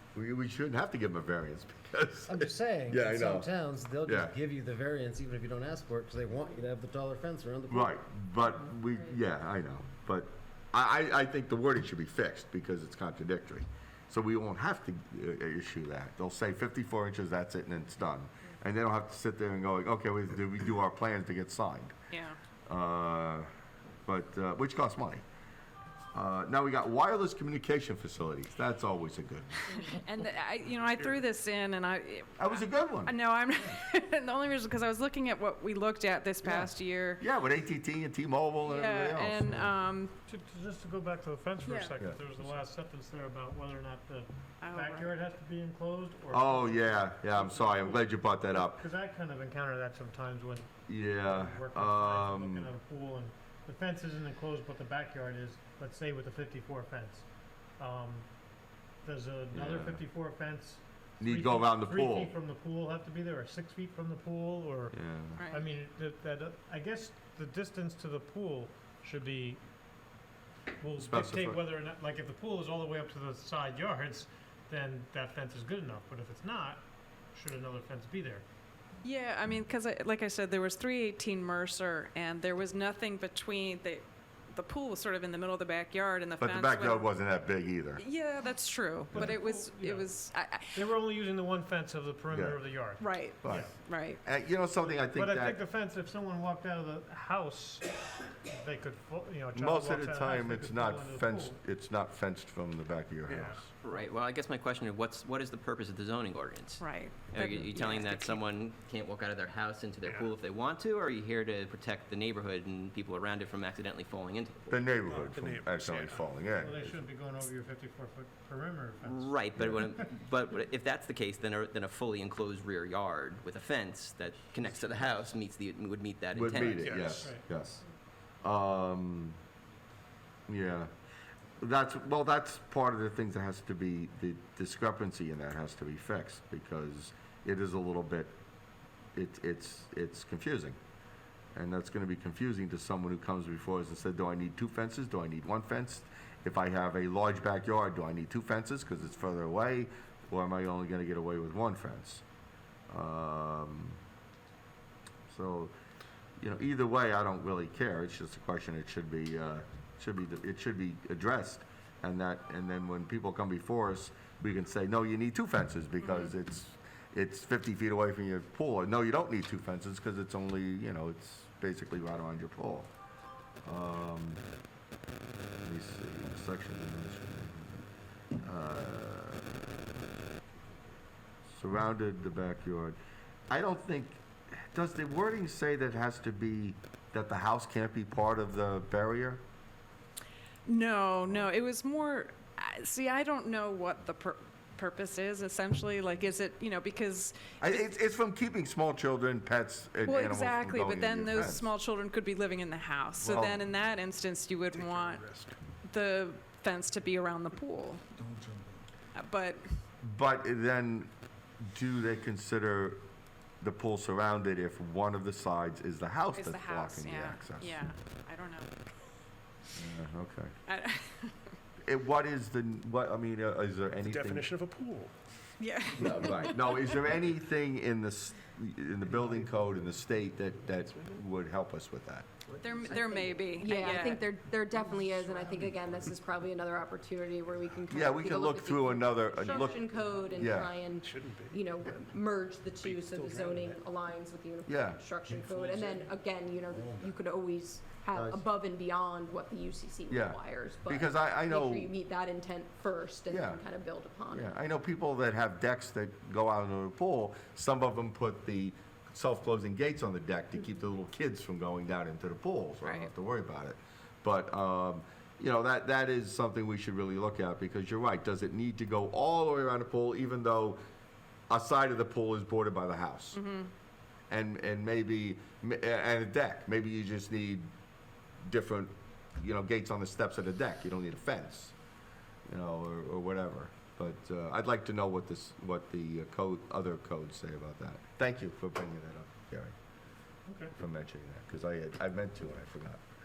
We, we shouldn't have to give them a variance because, I'm just saying, Yeah, I in some know. towns, they'll Yeah. just give you the variance even if you don't ask for it, because they want you to have the dollar fence around the pool. right, but we, yeah, I know. But I, I, I think the wording should be fixed because it's contradictory. So we won't have to uh, issue that. They'll say 54 inches, that's it, and it's done. And they don't have to sit there and going, okay, we, we do our plans to get signed. Yeah. uh, but uh, which costs money. Uh, now we got wireless communication facilities. That's always a good. One. And the- I, you know, I threw this in and I, That was a good I one. know I'm, the only reason, because I was looking at what we looked at this past year. Yeah, with ATT and T-Mobile and Yeah, everybody and, else. um, To- to- Just to go back to the fence for a Yeah. second, Yeah. there was the last sentence there about whether or not the Oh, right. backyard has to be enclosed or. oh yeah, yeah. I'm sorry. I'm glad you brought that up. Because I kind of encounter that sometimes when Yeah. I'm working, I'm looking Um, at a pool and the fence isn't enclosed, but the backyard is, let's say with a fifty-four fence. Um, does another Yeah. fifty-four fence? need to three go feet- around the three pool. feet from the pool have to be there, or six feet from the pool, or? Yeah. I right. mean, that, that, uh, I guess the distance to the pool should be, will Specified. dictate whether or not, like, if the pool is all the way up to the side yards, then that fence is good enough, but if it's not, should another fence be there? Yeah, I mean, because like I said, there was 318 Mercer and there was nothing between the, the pool was sort of in the middle of the backyard and the But fence. the went- backyard wasn't that big either. Yeah, that's true. But the it was, pool- yeah. it was, I, I, They were only using the one fence of the perimeter Yeah. of the yard. right, But right. uh, you know something, I think But I that think the fence, if someone walked out of the house, they could, fo- you know, a child most walks out of of the the house, time they it's could fall not into the fenced. pool. It's not fenced from the back of your Yeah. house. Right, well, I guess my question is, what's, what is the purpose of the zoning ordinance? Right. Are But- you you telling yeah. that someone can't walk out of their house into their Yeah. pool if they want to, or are you here to protect the neighborhood and people around it from accidentally falling into the pool? The neighborhood the from neighbors, accidentally yeah. falling in. Well, they shouldn't be going over your fifty-four foot perimeter fence. Right, but when, but if that's the case, then a, then a fully enclosed rear yard with a fence that connects to the house meets the, would meet that Would intent. meet it, yes, Yes. yes. Um, yeah, that's, well, that's part of the things that has to be, the discrepancy in that has to be fixed, because it is a little bit, it, it's, it's confusing. And that's gonna be confusing to someone who comes before us and said, do I need two fences, do I need one fence? If I have a large backyard, do I need two fences, cause it's further away, or am I only gonna get away with one fence? Um, so, you know, either way, I don't really care. It's just a question. It should be, uh, should be, it should be addressed, and that, and then when people come before us, we can say, no, you need two fences because it's, it's 50 feet away from your pool, or no, you don't need two fences because it's only, you know, it's basically right around your pool. Um, let me see, section. Uh, surrounded the backyard. I don't think, does the wording say that it has to be, that the house can't be part of the barrier? No, no, it was more, I- see, I don't know what the pur- purpose is essentially. Like, is it, you know, because, I, it's, it's from keeping small children, pets, and well, animals from exactly, going but in then your those fence. small children could be living in the house. So Well- then in that instance, you would want the fence to be around the pool. Uh, But, But then, do they consider the pool surrounded if one of the sides is the house is that's the house, blocking yeah, the access? yeah, I don't know. Yeah, okay. I- It, what is the what? I mean, uh, is there anything? Definition of a pool. Yeah, No, right. No, is there anything in the s- in the building code in the state that that would help us with that? there, there may be. Yeah, I think there, there definitely is, and I think, again, this is probably another opportunity where we can kind of. Yeah, we take a can look at the through another, uh, look, Construction code and Yeah. try and, you know, merge the two so the zoning aligns with the Yeah. uniform construction code. And then, again, you know, you could always have Guys. above and beyond what the UCC Yeah, requires. but because I, I know, Make sure you meet that intent first and Yeah. then kind of build upon yeah, it. I know people that have decks that go out into the pool, some of them put the self-closing gates on the deck to keep the little kids from going down into the pool, so I don't Right. have to worry about it. But, um, you know, that, that is something we should really look at, because you're right, does it need to go all the way around the pool, even though a side of the pool is bordered by the house? Mm-hmm. And, and maybe, m- and a deck, maybe you just need different, you know, gates on the steps of the deck, you don't need a fence. you know, or, or whatever. But uh, I'd like to know what this, what the uh, code, other codes say about that. Thank you for bringing that up, Gary, Okay. for mentioning that, because I, had- I meant to and I forgot.